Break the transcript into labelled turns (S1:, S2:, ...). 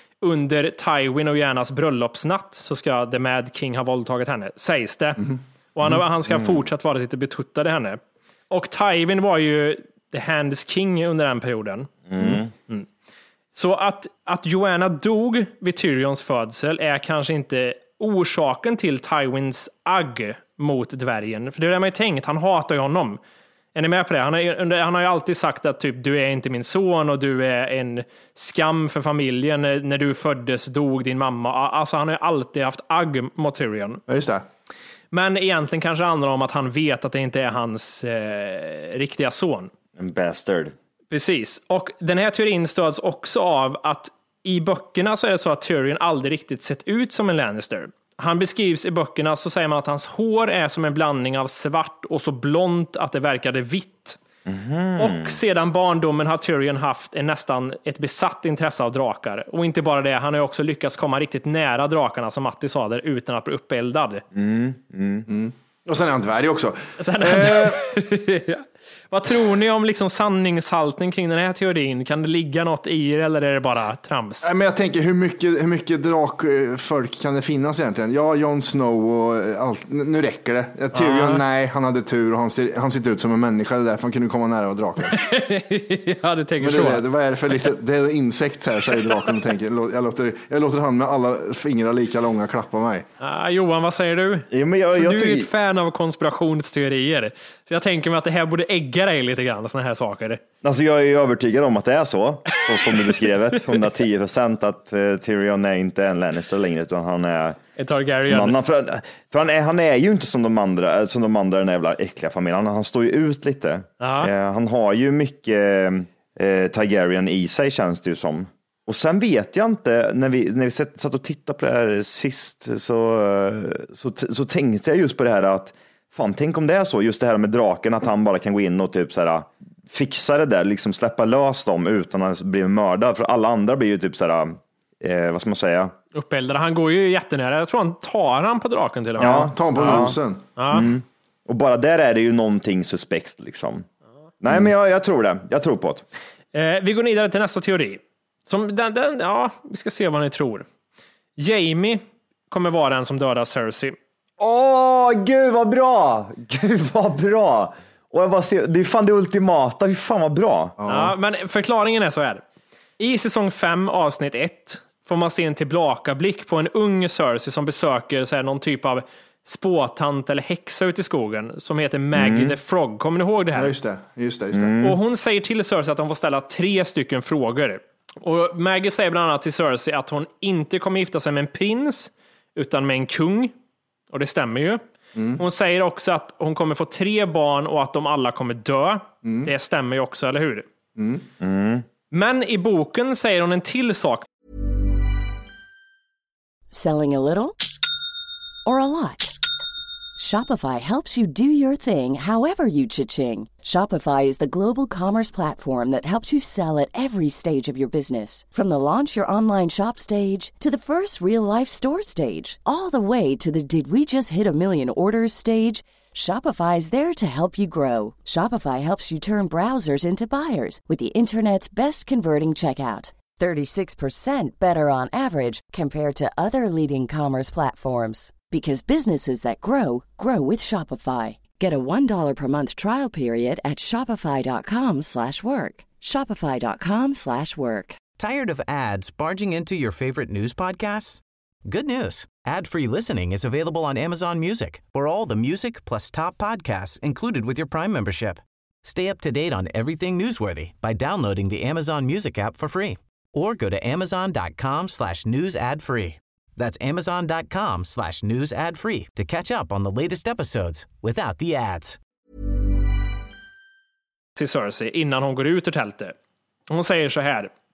S1: Under Tywin och Joannas bröllopsnatt så ska the Mad King ha våldtagit henne, sägs det. Och han, har- han ska ha fortsatt vara lite betuttad i henne. Och Tywin var ju the Hands King under den perioden. Mm. Så att, att Joanna dog vid Tyrions födsel är kanske inte orsaken till Tywins agg mot dvärgen. För det är det man ju tänkt, han hatar ju honom. Är ni med på det? Han har, ju- under- han har ju alltid sagt att typ, du är inte min son och du är en skam för familjen. När, när du föddes dog din mamma. Alltså han har ju alltid haft agg mot Tyrion.
S2: Ja, just det.
S1: Men egentligen kanske det handlar om att han vet att det inte är hans eh, riktiga son.
S3: En bastard.
S1: Precis, och den här teorin stöds också av att i böckerna så är det så att Tyrion aldrig riktigt sett ut som en Lannister. Han beskrivs i böckerna så säger man att hans hår är som en blandning av svart och så blont att det verkade vitt. Och sedan barndomen har Tyrion haft en nästan ett besatt intresse av drakar. Och inte bara det, han har också lyckats komma riktigt nära drakarna som Matti sa där utan att bli uppeldad.
S2: Och sen är han dvärg också.
S1: Sen, Vad tror ni om liksom sanningshalten kring den här teorin? Kan det ligga något i det eller är det bara trams?
S2: Nej, Men jag tänker hur mycket, hur mycket drakfolk kan det finnas egentligen? Ja, Jon Snow och allt. N- Nu räcker det. Ja, Tyrion, nej, han hade tur och han ser, han ser ut som en människa. Det är därför han kunde komma nära och draken.
S1: ja, du tänker så.
S2: det, vad är det för lite, det är en insekt här, säger draken och tänker. "Lå- Jag låter, jag låter han med alla fingrar lika långa klappa mig.
S1: Ah, Johan, vad säger du?
S3: Jo, men jag, jag
S1: du är ju ett fan av konspirationsteorier. Så jag tänker mig att det här borde ägga dig lite grann, sådana här saker.
S3: Alltså jag är ju övertygad om att det är så, så som du beskrev det, 110 procent att eh, Tyrion är inte en Lannister längre, utan han är
S1: En Targaryen.
S3: annan. För, för han, är, han är ju inte som de andra, som de andra den där jävla äckliga familjen. Han, står ju ut lite.
S1: Ja.
S3: Eh, han har ju mycket eh, Targaryen i sig känns det ju som. Och sen vet jag inte, när vi, när vi satt satt och tittade på det här sist, så, eh, så, så tänkte jag just på det här att Fan, tänk om det är så, just det här med draken, att han bara kan gå in och typ så här, fixa det där, liksom släppa lös dem utan att bli mördad. För alla andra blir ju typ så här, eh, vad ska man säga?
S1: Uppeldad. Han går ju jättenära. Jag tror han tar han på draken till och med.
S2: Ja, ta honom på nosen.
S1: Ja.
S3: Och bara där är det ju någonting suspekt liksom. Nej, men jag, jag tror det. Jag tror på det.
S1: Eh, vi går vidare till nästa teori. Som den, den, ja, vi ska se vad ni tror. Jamie kommer vara den som dödar Cersei.
S3: Åh, gud vad bra! Gud vad bra! Och jag bara ser, det är fan det ultimata, fy fan vad bra.
S1: Ja, men förklaringen är så här. I säsong 5 avsnitt 1 får man se en tillbakablick på en ung Cersei som besöker så här, någon typ av spåtant eller häxa ute i skogen som heter Maggie the Frog. Kommer ni ihåg det här?
S2: Ja, just det. Just det, just det.
S1: Och hon säger till Cersei att hon får ställa tre stycken frågor. Och Maggie säger bland annat till Cersei att hon inte kommer gifta sig med en prins, utan med en kung. Och det stämmer ju. Hon säger också att hon kommer få tre barn och att de alla kommer dö. Det stämmer ju också, eller hur? Men i boken säger hon en till sak
S4: Selling a little or a lot? Shopify helps you do your thing however you cha-ching. Shopify is the global commerce platform that helps you sell at every stage of your business. From the launch your online shop stage to the first real life store stage, all the way to the did we just hit a million orders stage. Shopify is there to help you grow. Shopify helps you turn browsers into buyers with the internet's best converting checkout. 36% better on average compared to other leading commerce platforms because businesses that grow grow with Shopify. Get a $1 per month trial period at shopify.com/work. shopify.com/work.
S5: Tired of ads barging into your favorite news podcasts? Good news. Ad-free listening is available on Amazon Music for all the music plus top podcasts included with your Prime membership. Stay up to date on everything newsworthy by downloading the Amazon Music app for free or go to amazon.com slash news ad free. That's amazon.com slash news ad free to catch up on the latest episodes without the ads.
S1: till Cersei innan hon går ut ur tältet. Hon säger så här.